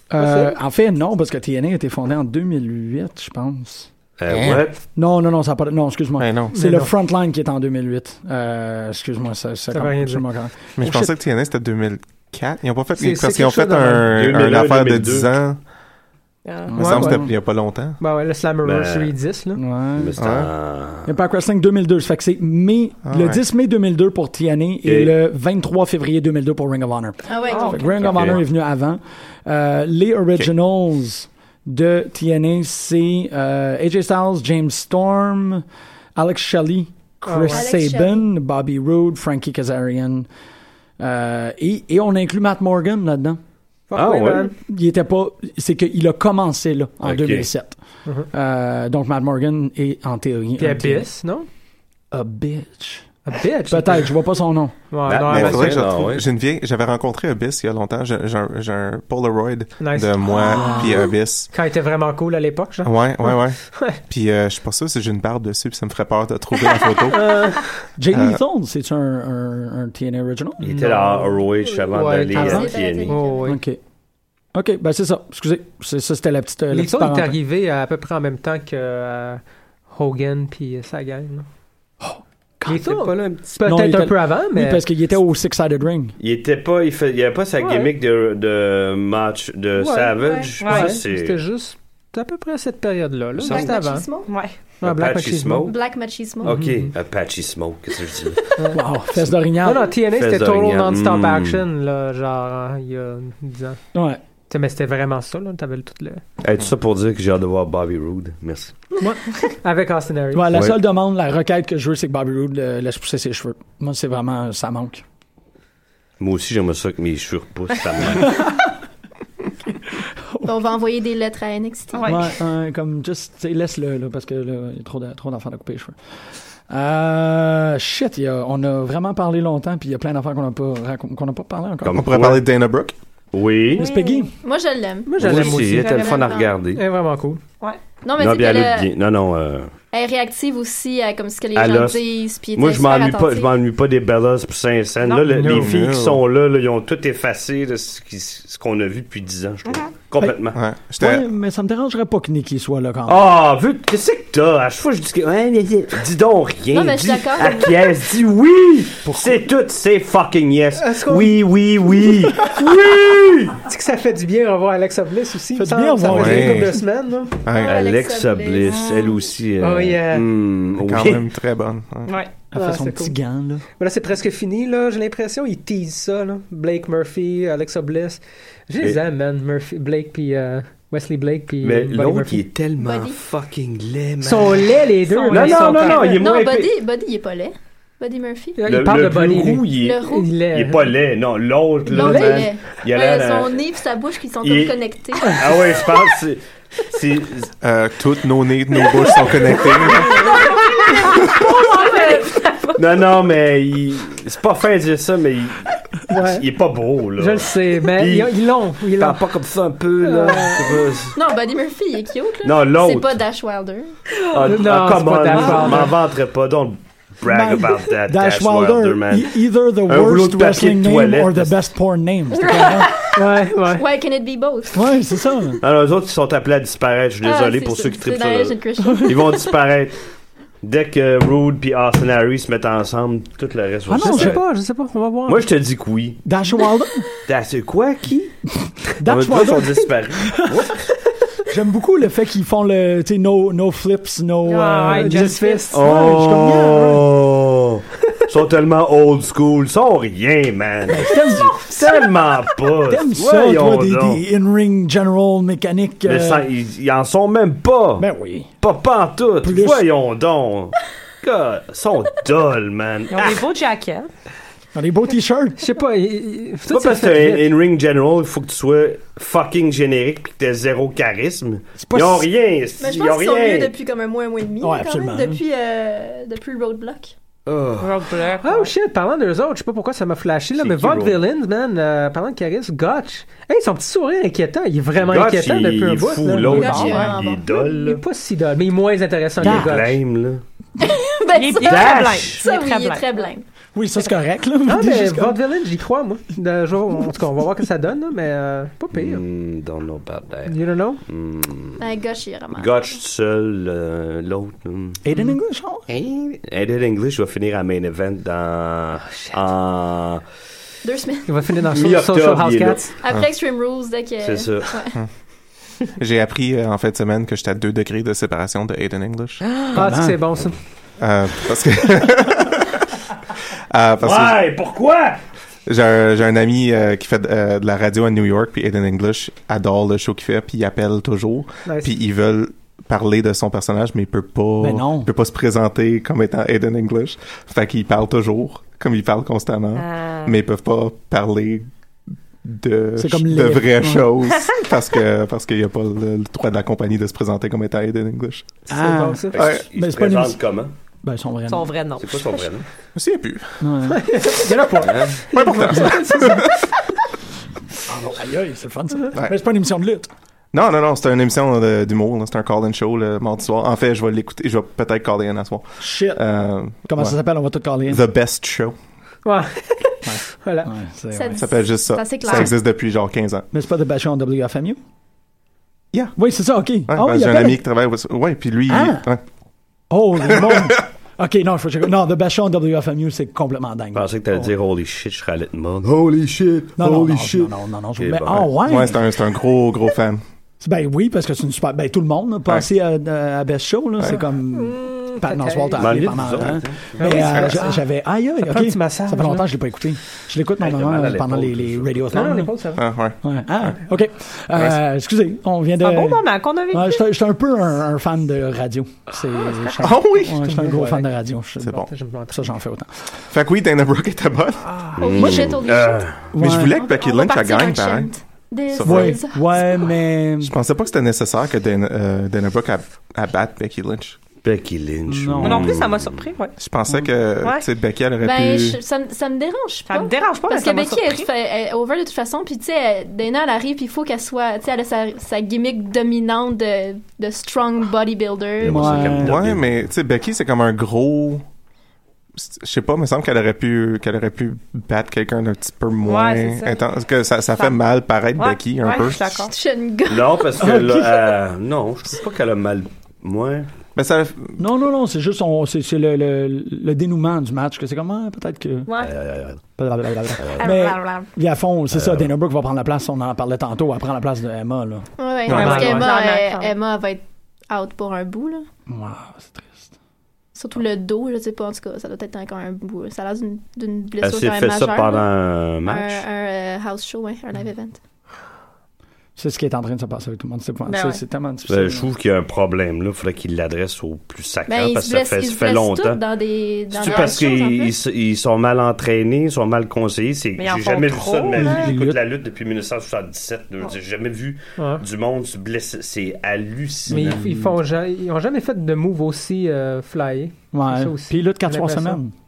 Euh, en fait, non, parce que TNA a été fondé en 2008, je pense. Euh, what? Non, non, non, ça a pas de- Non, excuse-moi. Ben non. C'est Mais le non. Frontline qui est en 2008. Euh, excuse-moi, ça, ça, Ça veut rien dire. absolument correct. Mais Oh, je pensais que TNA c'était 2004. Ils ont pas C'est- fait. c'est Parce qu'ils ont quelque chose fait de- un, une 2001, affaire de 2002. 10 ans. Il me Ouais, semble que ouais. c'était il y a pas longtemps. Ben ouais, le Slammiversary Ben. 10, là. Ouais. Mais c'est Ouais. en- Impact Wrestling 2002, ça fait que c'est mai, Ah le ouais. 10 mai 2002 pour TNA et, Et- le 23 février 2002 pour Ring of Honor. Ah ouais, Oh. Fait donc. que Ring of Ok. Honor est venu avant. Euh, les originals de TNA, c'est euh, AJ Styles, James Storm, Alex Shelley, Chris Ah ouais. Alex Sabin, Bobby Roode, Frankie Kazarian. Euh, et, et on inclut Matt Morgan là-dedans. Fuck Ah, ouais, ouais. man. Il était pas. C'est qu'il a commencé là en Ok. 2007. Mhm. Euh, donc Matt Morgan est en théorie. Puis un TNA. Abyss, non? A bitch. bitch. Peut-être, je vois pas son nom. Ah, Ouais, Bah, Ben, non, mais mais faudrait que c'est- je retrouve. ouais. J'ai une vieille- J'avais rencontré Abyss il y a longtemps. J'ai j'ai un, j'ai un Polaroid Nice. de moi Ah. puis Abyss. Quand il était vraiment cool à l'époque, genre. Ouais, ouais, ouais. Ah Ouais. Puis euh, je suis pas sûr si j'ai une barbe dessus, puis ça me ferait peur de trouver la photo. Jay Euh, Lethal, c'est un, un, un TNA original? Il était là à ROH avant Ouais, d'aller avant. à E. TNA. Oh, ouais. OK. OK, ben c'est ça. Excusez. C'est ça, c'était la petite. euh, la Les petite autres est parenthèse. arrivé à, à peu près en même temps que euh, Hogan puis euh, sa gang. là. Quand Les c'est autres, pas- Non, il peut-être était- un peu avant, mais Oui, parce qu'il était au Six-Sided Ring. Il était pas, il, fait, il avait pas sa Ouais. gimmick de, de match de Ouais, Savage. ouais, Ça, ouais. c'est- c'était juste à peu près à cette période-là. Là, Black juste avant. Machismo? Ouais. Ouais, Black Apache Machismo. Smoke. Black Machismo. Ok, Mhm. Apache Smoke, qu'est-ce que je dis? Wow, fesse Non, d'orignal. non, TNA, Fais c'était de Total rien. Non-Stop Mm. Action, là, genre, hein, il y a 10 ans. Ouais. Tu sais, mais c'était vraiment ça, là. T'avais le- tout le... Hey, tout ça pour dire que j'ai hâte de voir Bobby Roode. Merci. Avec Austin Harris. Ouais, la Ouais. seule demande, la requête que je veux, c'est que Bobby Roode euh, laisse pousser ses cheveux. Moi, c'est vraiment, euh, ça manque. Moi aussi, j'aimerais ça que mes cheveux repoussent. Ça me- On va envoyer des lettres à NXT. Ouais. euh, comme, juste, tu sais, laisse-le, là, parce que là, il y a trop, de- trop d'enfants à couper les cheveux. Euh, shit, il y a- on a vraiment parlé longtemps, puis il y a plein d'affaires qu'on n'a pas, racon- qu'on n'a pas parlé encore. Comme On pourrait quoi. parler de Dana Brooke. Oui. Miss Peggy. Moi, je l'aime. Moi, Oui, j'aime c'est- aussi. il était le fun à Vraiment. regarder. Elle est vraiment cool. Non, mais Non, c'est bien, qu'elle elle a- bien. Non, non. euh, elle est réactive aussi à comme ce que les Elle gens a- disent. Puis elle Moi, était je m'ennuie super pas, je attentive. m'ennuie pas des Bellas pour Saint-Saëns. Là, le- Non. les filles Non. qui sont là, là, ils ont tout effacé de ce qui- ce qu'on a vu depuis 10 ans, je trouve. Mhm. Complètement. Ouais. J'étais. Ouais, mais ça me dérangerait pas que Nikki soit là quand même. Ah, veux, qu'est-ce que t'as? À chaque fois, je dis que, ouais, mais dis- dis donc rien. Non, mais je dis suis d'accord. acquiesce, dis oui! C'est tout, c'est fucking yes. Oui, oui, oui. oui! Tu sais que ça fait du bien de revoir Alexa Bliss aussi. Fait il me du bien semble. Ça revoir- fait Ouais. une couple de semaines, là. Ouais. Alexa Alexa Bliss. Bliss, elle aussi. euh, Oh, yeah. hmm, Quand oui. même très bonne. ouais. Ouais. Elle fait Ah, son c'est petit cool. gant, là. Mais là, c'est presque fini, là. J'ai l'impression ils teasent ça, là. Blake Murphy, Alexa Bliss. J'ai les Et- aime, man. Murphy, Blake, puis euh, Wesley Blake, puis Mais Buddy l'autre, Murphy. il est tellement Buddy. fucking laid, man. Ils sont laids, les deux. Sont là. laids. Ils Non, sont non, non, pas- il est moins Non, épais. Buddy, Buddy, il est pas laid. Buddy Murphy. Il Le- parle le de Bonnie, plus lui. roux, il est- Le roux. Il il est... est pas laid, non. L'autre, là, L'autre, il man, est. il a Ouais, l'air Euh, son d'un- nez et sa bouche qui sont Il- comme connectés. Ah ouais, je pense que c'est- c'est... Euh, toutes nos nez, nos bouches sont connectées. Non, non, mais il... c'est pas fin de dire ça, mais il, Ouais. il est pas beau, là. Je le sais, mais Puis- ils ils l'ont. Ils l'ont. Parle pas comme ça un peu, là. Ah. C'est Non, Buddy Murphy, il est cute. pas- Là. Non, C'est l'autre. pas Dash Wilder. Ah, Non, ah, c'est come pas on, Dash Wilder. m'en vanterai pas, don't brag Man, about that, Dash, Wilder, e- either the Un rouleau worst de papier wrestling de name toilette, or the parce- best porn name. C'était comme- Ouais, ouais. Why can it be both? ouais, c'est ça. Non, non, les autres, ils sont appelés à disparaître. Je suis désolé Ah, pour c'est- ceux qui c'est trippent dans ça. là. Agent Christian. Ils vont disparaître. Dès que Rude puis Austin Harry se mettent ensemble, tout le reste va Ah non, Je disparaître. sais pas, je sais pas. On va Oh. voir. Moi, je te dis que oui. Dash Wilder. T'as- C'est quoi, qui? Dash Ils sont Wilder. disparus. J'aime beaucoup le fait qu'ils font le, tu sais, no, no flips, no. Ah, euh, ouais, just- Just Fist. Ouais, je suis comme, hein. yeah, ouais. Oh! Ils sont tellement old school. Ils sont rien, man. T'aimes- Tellement pas. T'aimes ça, toi, Voyons des, donc. des in-ring general mécaniques. Mais euh, ça, ils, ils en sont même pas. Ben oui. Pas pantoute. Plus. Voyons donc. God, ils sont dol, man. Ah, Ils ont des beaux jackets. Dans des beaux t-shirts. Je sais pas. il- il- C'est tout pas ça parce que fait t'es un in-ring general, il faut que tu sois fucking générique pis que t'aies zéro charisme. C'est pas ils ont si- rien. Mais je ils ont pense qu'ils sont rien. mieux depuis comme un mois, un mois et demi. Ouais, quand absolument. Même. Depuis, euh, depuis Roadblock. Oh. Roadblock. Oh shit, parlant d'eux autres, je sais pas pourquoi ça m'a flashé là, C'est mais qui, Von bro? Villains, man, euh, parlant de charisme, Gotch. Hey, son petit sourire inquiétant, il est vraiment Gotch, inquiétant il, depuis un est bout. fou, là. l'autre, Gotch, il, il est il vraiment est Il est dol, pas si dole, mais il est moins intéressant que là. Il est Gotch. blême, là. Ben, Il est ça, il est très blanc. ça, oui, il est blanc. très blême. Oui, ça, c'est correct, là. Non, T'es mais juste comme- Von Villains, j'y crois, moi. De- je- en tout cas, on va voir que ça donne, là, mais euh, pas pire. Hmm, don't know about that. You don't know? Hmm. Un Ben, gauche, il est vraiment. Gotch tout seul, euh, l'autre. hmm. Aiden English, hein? Aided English va finir à main event dans. en- Deux semaines. Il va finir dans So- Mi-octobre, Social House il est là. Cats. Après Extreme Rules, dès que. Ah. C'est ça. J'ai appris euh, en fin de semaine que j'étais à 2 degrés de séparation de Aiden English. Ah, c'est que c'est bon ça. Euh, parce que. Euh, parce que Ouais, pourquoi? J'ai un, j'ai un ami euh, qui fait euh, de la radio à New York, puis Aiden English adore le show qu'il fait, puis il appelle toujours, Nice. puis ils veulent parler de son personnage, mais il peut Oh. pas, Mais Ben non. il peut pas se présenter comme étant Aiden English. Fait qu'il parle toujours, comme il parle constamment, Ah. mais ils peuvent pas parler de, C'est comme de les- vraies ouais. choses parce que parce qu'il y a pas le, le droit de la compagnie de se présenter comme étant Aiden English. C'est bon ça. Fait que Ouais. Il Mais se c'est pas une présente émission. comment? Ben, son vrai nom. Son vrai nom. C'est quoi son vrai nom? Je sais plus. Ouais. Il y en a pas. Hein? Pas important. Ah, Aïe, aïe, c'est le fun, ça. Mais c'est pas une émission de lutte. Non, non, non, c'est une émission euh, de- d'humour. là. C'est un call-in show le mardi soir. En fait, je vais l'écouter. Je vais peut-être call in à soir. Shit. Euh, Comment ça ouais. s'appelle? On va tout caler. The Best Show. Ouais. Voilà. Ouais, c'est- Ça ouais. dit- Ça s'appelle juste ça. C'est assez clair. Ça existe depuis genre 15 ans. Mais c'est pas de bachelor en WFMU? Yeah. Oui, c'est ça, OK. Ouais, Ah ben, oui, il J'ai un appelle- ami qui travaille. au- Ouais, puis lui. Ah. ouais. Oh, le monde. OK, non, faut que je... Non, The Bachelor en WFMU, c'est complètement dingue. Je pensais que t'allais dire Holy shit, je râlais de mode. Holy shit! Non, non, holy non, shit! Eh ben, non, non, non, non, je- Ok, mais, bon. ah, ouais? Ouais, c'est un, c'est un gros, gros fan. Ben oui, parce que c'est une super... Ben, tout le monde, là, passer à, à Best Show, là, c'est comme... Hmm, Pat Oswalt a Dans appelé le pendant... lit, hein. vous autres, hein. Ah Mais euh, j'a- j'avais... Aïe, aïe, prend un OK. petit massage, Ça fait longtemps là. que je l'ai pas écouté. Je l'écoute Hey, t'as normalement mal à euh, pendant les, l'épaule, les ça. radiothons. Non, non, l'épaule, ça va. Ah, ouais. Ouais. Ah, OK. Euh, excusez, on vient de... C'est un beau Ah, moment qu'on a vécu. Euh, Ouais, je suis un peu un, un fan de radio. C'est, je suis un- Ah oui! Ouais, je suis un gros Ouais. fan de radio. Je- C'est bon. Je me Ça, j'en fais autant. Fait que oui, Dana Brooke était bonne. Holy shit, holy Euh, shit. Mais je Ah, Ouais. voulais que Becky On va Lynch ça partir gagne, en pareil. chant. This Ça Ouais, is us. ouais, mais. Je pensais pas que c'était nécessaire que Dana, euh, Dana Brooke a, a battre Becky Lynch. Becky Lynch. Non. Moi non plus, ça m'a surpris, ouais. Je Mm. pensais que Ouais. tu sais, Becky, elle aurait Ben, pu. je- ça, me- ça me dérange pas. Ça me dérange pas, Parce mais ça que m'a Becky, elle, surpris. fait- elle est over de toute façon, puis tu sais, elle- Dana, elle arrive, puis il faut qu'elle soit, tu sais, elle a sa, sa gimmick dominante de, de strong bodybuilder. Moi, c'est Ouais. comme- Ouais, mais tu sais, Becky, c'est comme un gros. Je sais pas, me semble qu'elle aurait pu qu'elle aurait pu battre quelqu'un d'un petit peu moins Ouais, c'est ça. intense. Que ça, Ça- ça fait mal paraître Ouais, Becky un ouais, peu. Je suis d'accord. Action gun. Non, parce que là, euh, non, je trouve pas qu'elle a mal. Moi, Mais ça, Non, non, non, c'est juste on, c'est, c'est le, le, le dénouement du match que c'est comme, ah, peut-être que. euh, Blablabla. Mais, puis à fond, c'est Euh. ça, Dana Brooke va prendre la place, on en parlait tantôt, elle prend la place de Emma, là. Ouais, ouais, Ouais, parce ouais, qu'Emma, ouais. elle- Clairement, Emma va être out pour un bout, là. Ouah, c'est triste. Surtout le dos, je sais pas, en tout cas, ça doit être encore un bout. Ça a l'air d'une- d'une elle blessure s'est quand même fait ça majeure. pendant là. un un, match. un, euh, house show, ouais, un live event. C'est ce qui est en train de se passer avec tout le monde, c'est, Ben c'est, ouais. c'est tellement difficile. Euh, je trouve qu'il y a un problème là, il faudrait qu'il l'adresse au plus sacré Ben, ils parce se que ça blessent, fait, ils ça se fait blessent longtemps. tous dans des... Dans C'est des parce choses, en qu'ils fait. ils se- ils sont mal entraînés, ils sont mal conseillés. C'est, Mais ils en j'ai jamais font vu ça de ma trop, vie. hein. J'écoute Lutte. la lutte depuis 1977. là. J'ai jamais vu Ouais. du monde se blesser. C'est Mais hallucinant. ils, ils font, ja- ils ont jamais fait de move aussi euh, flyé. Ouais. ça aussi. Puis l'autre, 4 J'ai trois l'impression. semaines.